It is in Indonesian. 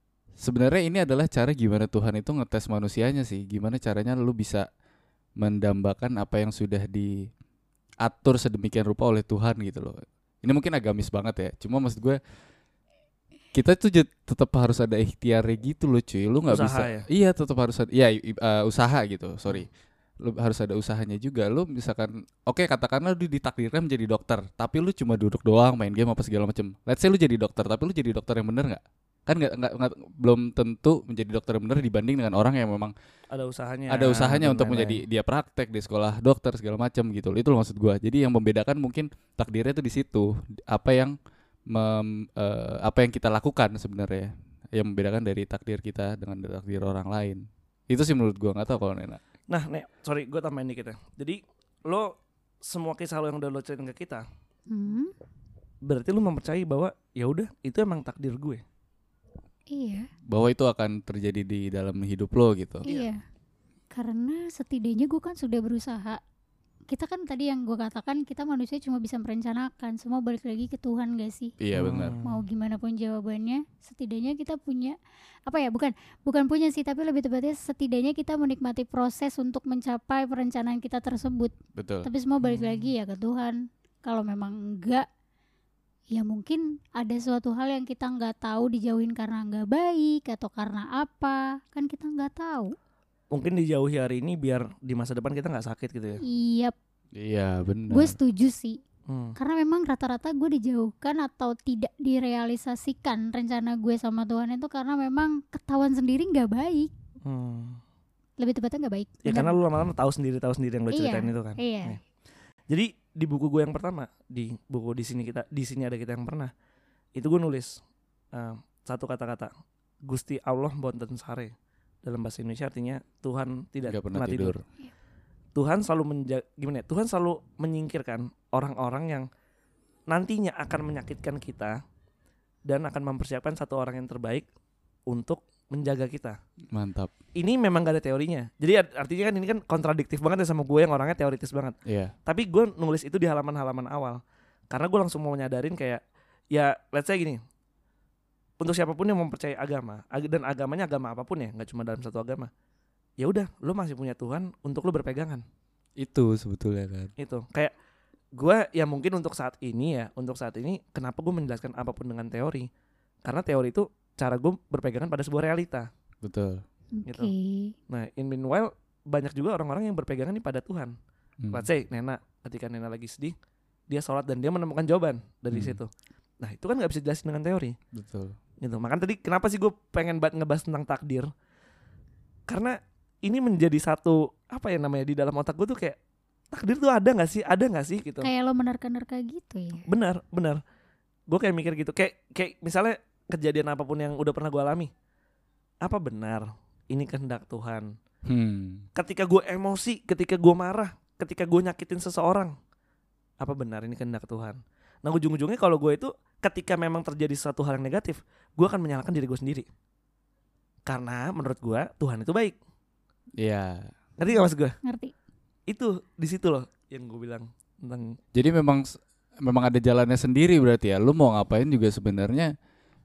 Sebenarnya ini adalah cara gimana Tuhan itu ngetes manusianya sih. Gimana caranya lu bisa mendambakan apa yang sudah diatur sedemikian rupa oleh Tuhan gitu loh. Ini mungkin agamis banget ya. Cuma maksud gue kita tuh jut- tetap harus ada ikhtiarnya gitu loh cuy. Lu nggak Usaha bisa. ya? Iya, tetap harus ada iya i- eh, usaha gitu. Sorry. Lu harus ada usahanya juga. Lu misalkan oke katakanlah lu ditakdirkan menjadi dokter, tapi lu cuma duduk doang main game apa segala macem Let's say lu jadi dokter, tapi lu jadi dokter yang bener nggak? Kan nggak nggak- nggak- belum tentu menjadi dokter yang bener dibanding dengan orang yang memang Ada usahanya. ada usahanya dan untuk lain-lain. menjadi dia praktek di sekolah dokter segala macam gitu loh. itu loh maksud gua jadi yang membedakan mungkin takdirnya itu di situ apa yang mem- eh, apa yang kita lakukan sebenarnya yang membedakan dari takdir kita dengan takdir orang lain itu sih menurut gua nggak tahu kalau Nena Nah, Nek, sorry gue tambahin dikit ya. Jadi lo semua kisah lo yang udah lo ceritain ke kita, Hmm, berarti lo mempercayai bahwa ya udah itu emang takdir gue. iya, bahwa itu akan terjadi di dalam hidup lo gitu iya. Karena setidaknya gue kan sudah berusaha. Kita kan tadi yang gue katakan kita manusia cuma bisa merencanakan, semua balik lagi ke Tuhan gak sih? iya benar Hmm. Mau gimana pun jawabannya, setidaknya kita punya apa ya? Bukan, bukan punya sih, tapi lebih tepatnya setidaknya kita menikmati proses untuk mencapai perencanaan kita tersebut. betul Tapi semua balik Hmm. lagi ya ke Tuhan. Kalau memang enggak, ya mungkin ada suatu hal yang kita nggak tahu dijauhin karena nggak baik atau karena apa, kan kita nggak tahu. mungkin dijauhi hari ini biar di masa depan kita nggak sakit gitu ya. Iya, iya benar gue setuju sih. Hmm, Karena memang rata-rata gue dijauhkan atau tidak direalisasikan rencana gue sama Tuhan itu karena memang ketahuan sendiri nggak baik. Lebih tepatnya nggak baik. hmm. Ya Bener. karena lu lama-lama tahu sendiri tahu sendiri yang lu Iya, ceritain itu kan. Iya. Iya. Jadi di buku gue yang pertama di buku di sini kita di sini ada kita yang pernah itu gue nulis eh, satu kata-kata Gusti Allah Bonten Sare dalam bahasa Indonesia artinya Tuhan tidak nggak pernah tidur, Tuhan selalu menja- gimana ya? Tuhan selalu menyingkirkan orang-orang yang nantinya akan menyakitkan kita dan akan mempersiapkan satu orang yang terbaik untuk menjaga kita. mantap Ini memang gak ada teorinya. Jadi art- artinya kan ini kan kontradiktif banget ya sama gue yang orangnya teoritis banget. iya Tapi gue nulis itu di halaman-halaman awal karena gue langsung mau nyadarin kayak ya let's say gini. Untuk siapapun yang mempercayai agama ag- dan agamanya agama apapun ya, nggak cuma dalam satu agama. Ya udah, lu masih punya Tuhan untuk lu berpegangan itu sebetulnya kan itu kayak gue ya mungkin untuk saat ini ya untuk saat ini kenapa gue menjelaskan apapun dengan teori karena teori itu cara gue berpegangan pada sebuah realita betul Oke. Gitu. nah in meanwhile banyak juga orang-orang yang berpegangan nih pada Tuhan Hmm. let's say Nena ketika Nena lagi sedih dia sholat dan dia menemukan jawaban dari Hmm. situ nah itu kan nggak bisa jelasin dengan teori betul gitu makanya tadi kenapa sih gue pengen banget ngebahas tentang takdir karena ini menjadi satu apa ya namanya di dalam otak gue tuh kayak takdir tuh ada nggak sih ada nggak sih gitu Kayak lo menerka-nerka gitu ya. benar benar gue kayak mikir gitu kayak kayak misalnya kejadian apapun yang udah pernah gue alami apa benar ini kehendak Tuhan Hmm. ketika gue emosi, ketika gue marah, ketika gue nyakitin seseorang, apa benar ini kehendak Tuhan? Nah ujung-ujungnya kalau gue itu ketika memang terjadi sesuatu hal yang negatif, gue akan menyalahkan diri gue sendiri. Karena menurut gue Tuhan itu baik. Iya. Ngerti gak mas gue? Ngerti? Itu di situ loh yang gue bilang tentang Jadi memang s- memang ada jalannya sendiri berarti ya. Lu mau ngapain juga sebenarnya